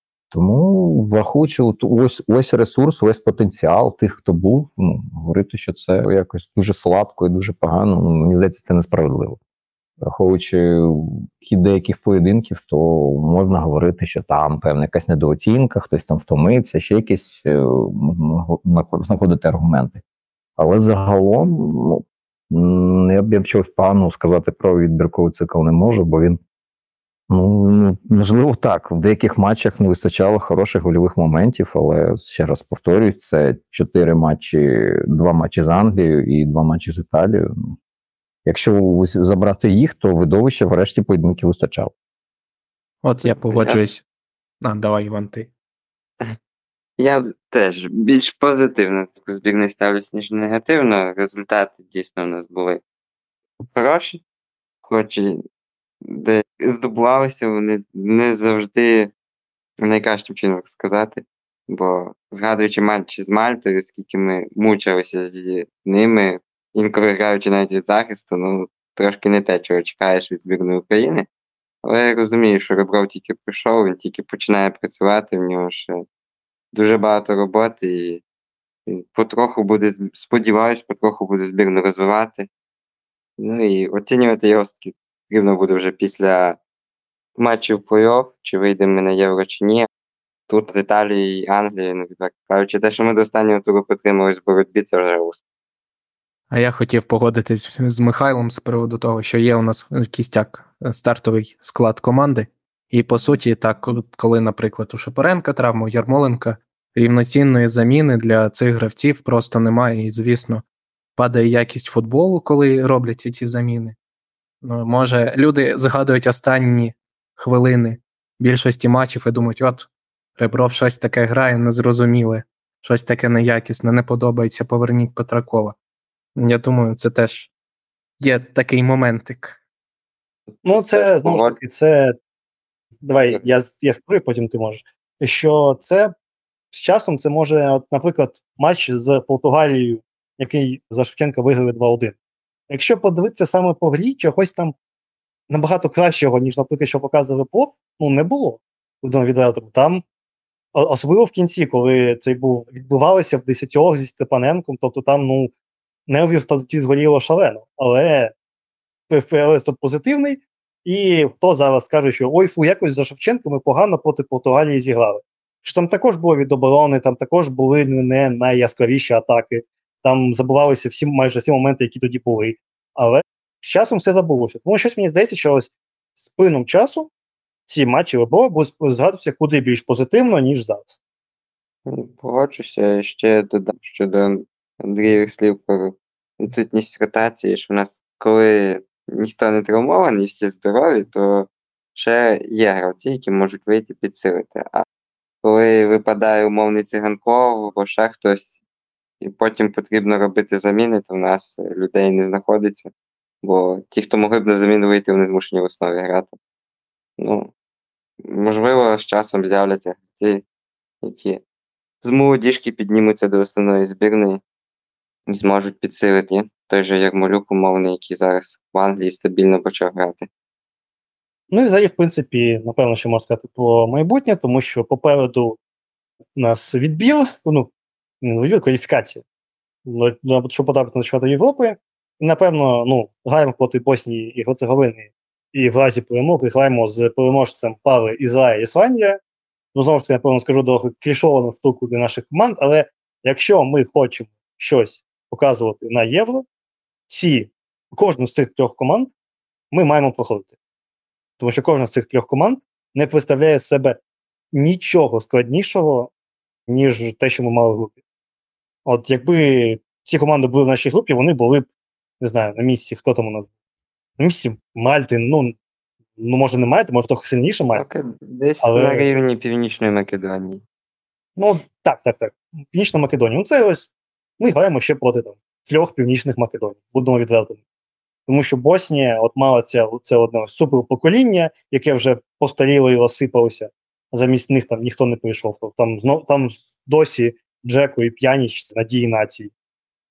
Тому, враховуючи ось ось ресурс, ось потенціал тих, хто був, ну говорити, що це якось дуже слабко і дуже погано. Ну мені здається, це несправедливо. Враховуючи хід деяких поєдинків, то можна говорити, що там певна якась недооцінка, хтось там втомився, ще якісь е, знаходити аргументи. Але загалом, ну я б чогось поганого сказати про відбірковий цикл не можу, бо він Ну, можливо, так. В деяких матчах не вистачало хороших гольових моментів, але ще раз повторюсь, це чотири матчі, два матчі з Англією і два матчі з Італією. Ну, Якщо забрати їх, то видовище врешті поєдинків вистачало. От я погоджуюсь. А, давай, Іван, ти. Я теж більш позитивно таку збірну ставлюсь, ніж негативно. Результати дійсно в нас були хороші, хоч і де здобувалися вони не завжди найкращим чином сказати. Бо згадуючи матчі з Мальтою, скільки ми мучилися з ними, інколи граючи навіть від захисту, ну трошки не те, чого чекаєш від збірної України. Але я розумію, що Ребров тільки прийшов, він тільки починає працювати, в нього ще дуже багато роботи, і він потроху буде, сподіваюсь, потроху буде збірну розвивати. Ну і оцінювати його потрібно буде вже після матчів плей-офф, чи вийдемо ми на євро чи ні. Тут з Італії і Англії, ну відверто кажучи, те, що ми до останнього туру потримались в боротьбі, це вже успіх. А я хотів погодитись з Михайлом з приводу того, що є у нас кістяк е, стартовий склад команди. І по суті, так, коли, наприклад, у Шапаренка травма, у Ярмоленка рівноцінної заміни для цих гравців просто немає. І, звісно, падає якість футболу, коли робляться ці заміни. Ну, може, люди згадують останні хвилини більшості матчів і думають, от Ребров щось таке грає незрозуміле, щось таке неякісне, не подобається, поверніть Петракова. Я думаю, це теж є такий моментик. Ну, це знову ж таки, це. Давай, я, з- я скажу, потім ти можеш. Що це з часом це може, от, наприклад, матч з Португалією, який за Шевченка виграли 2-1. Якщо подивитися саме по грі, чогось там набагато кращого, ніж, наприклад, що показує Репов, ну не було. Відверто. Там, особливо в кінці, коли цей був, відбувалися в десятьох зі Степаненком, тобто там, ну, нервів тоді згоріло шалено. Але ПФЛ тут позитивний, і хто зараз скаже, що ой, фу, якось за Шевченко ми погано проти Португалії зіграли. Що там також було від оборони, там також були не найяскравіші атаки, там забувалися всі майже всі моменти, які тоді були. Але з часом все забулося. Тому щось мені здається, що ось з плином часу ці матчі ВБО будуть куди більш позитивно, ніж зараз. Ну, Погоджуся, ще додам щодо Андрієвих слів про відсутність ротації, що в нас, коли ніхто не травмований, всі здорові, то ще є гравці, які можуть вийти підсилити. А коли випадає умовний циганков або ще хтось, і потім потрібно робити заміни, то в нас людей не знаходиться. Бо ті, хто могли б на заміну вийти, вони змушені в основі грати. Ну, можливо, з часом з'являться гравці, які з молодіжки піднімуться до основної збірної і зможуть підсилити той же Ярмолюк умовний, який зараз в Англії стабільно почав грати. Ну і взагалі, в принципі, напевно, що можна сказати про майбутнє, тому що попереду у нас відбір, ну, не відбір, кваліфікація. Ну, ну, Щоб потрапити на чемпіонат Європи. І, напевно, ну, граємо проти Боснії і Герцеговини, і в разі перемоги граємо з переможцем пари Ізраїль Ісландія. Ну, знову ж таки, напевно, скажу трохи клішовану штуку для наших команд, але якщо ми хочемо щось показувати на євро, ці, кожну з цих трьох команд ми маємо проходити. Тому що кожна з цих трьох команд не представляє себе нічого складнішого, ніж те, що ми мали в групі. От якби ці команди були в нашій групі, вони були б, не знаю, на місці, хто там у нас? На місці Мальти, ну, ну може не Мальти, може трохи сильніше Мальти. Десь Але- на рівні Північної Македонії. Ну, так, так, так. Північна Македонія. Ну, це ось ми граємо ще проти там, трьох північних Македоній, будемо відвертими. Тому що Боснія от мала це, це одне суперпокоління, яке вже постаріло і розсипалося. Замість них там ніхто не прийшов. Там знов там досі Джеко і П'яніч надії нації.